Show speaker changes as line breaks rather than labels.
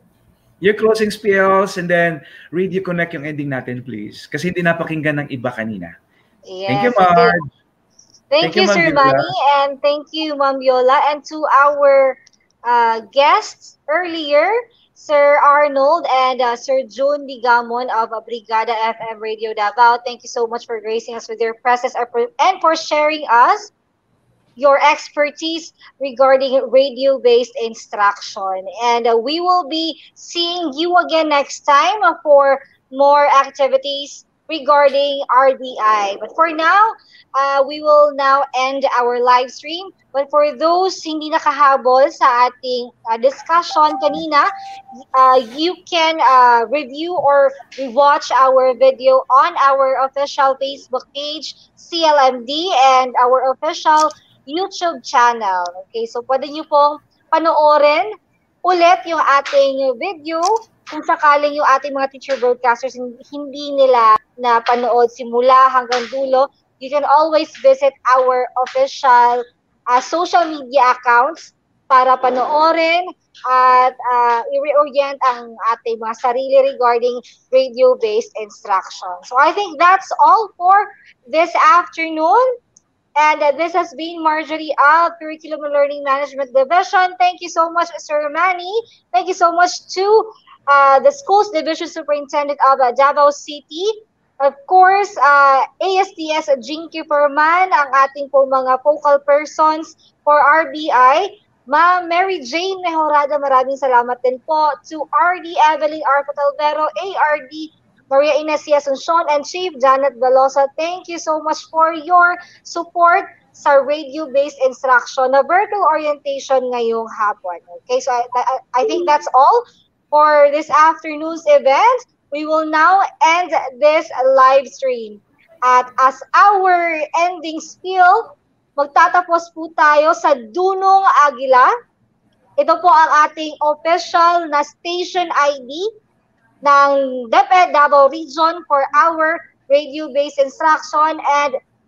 Your closing spells and then read you connect yung ending natin, please. Kasi hindi napakinggan ng iba kanina.
Yes,
Thank you. Marge.
Thank,
Thank
you,
you,
Sir. Manny, and thank you, Ma'am Viola, and to our uh, guests earlier, Sir Arnold and uh, Sir June Ligamon of uh, Brigada FM Radio Davao. Thank you so much for gracing us with your presence and for- sharing us your expertise regarding radio-based instruction. And uh, we will be seeing you again next time for more activities regarding RDI. But for now, uh, we will now end our live stream. But for those hindi nakahabol sa ating uh, discussion kanina, uh, you can uh, review or rewatch our video on our official Facebook page, CLMD, and our official YouTube channel. Okay, so pwede nyo pong panoorin ulit yung ating video kung sakaling yung ating mga teacher broadcasters hin- hindi nila na panood simula hanggang dulo, you can always visit our official uh, social media accounts para panoorin at uh, i-reorient ang ating mga sarili regarding radio-based instruction. So I think that's all for this afternoon. And this has been Marjorie of Curriculum and Learning Management Division. Thank you so much, Sir Manny. Thank you so much to uh, the Schools Division Superintendent of uh, Davao City. Of course, uh, ASTS Jinky Furman, ang ating po mga focal persons for RBI. Ma'am Mary Jane Mejorada, maraming salamat din po. To RD Evelyn Arpa Talvero, ARD Maria Ines. Asuncion, and Chief Janet Velosa, thank you so much for your support sa radio-based instruction na virtual orientation ngayong hapon. Okay, so I, I, I think that's all for this afternoon's event. We will now end this live stream. At as our ending spiel, magtatapos po tayo sa Dunong Agila. Ito po ang ating official na station ID ng DepEd Davao Region for our radio-based instruction and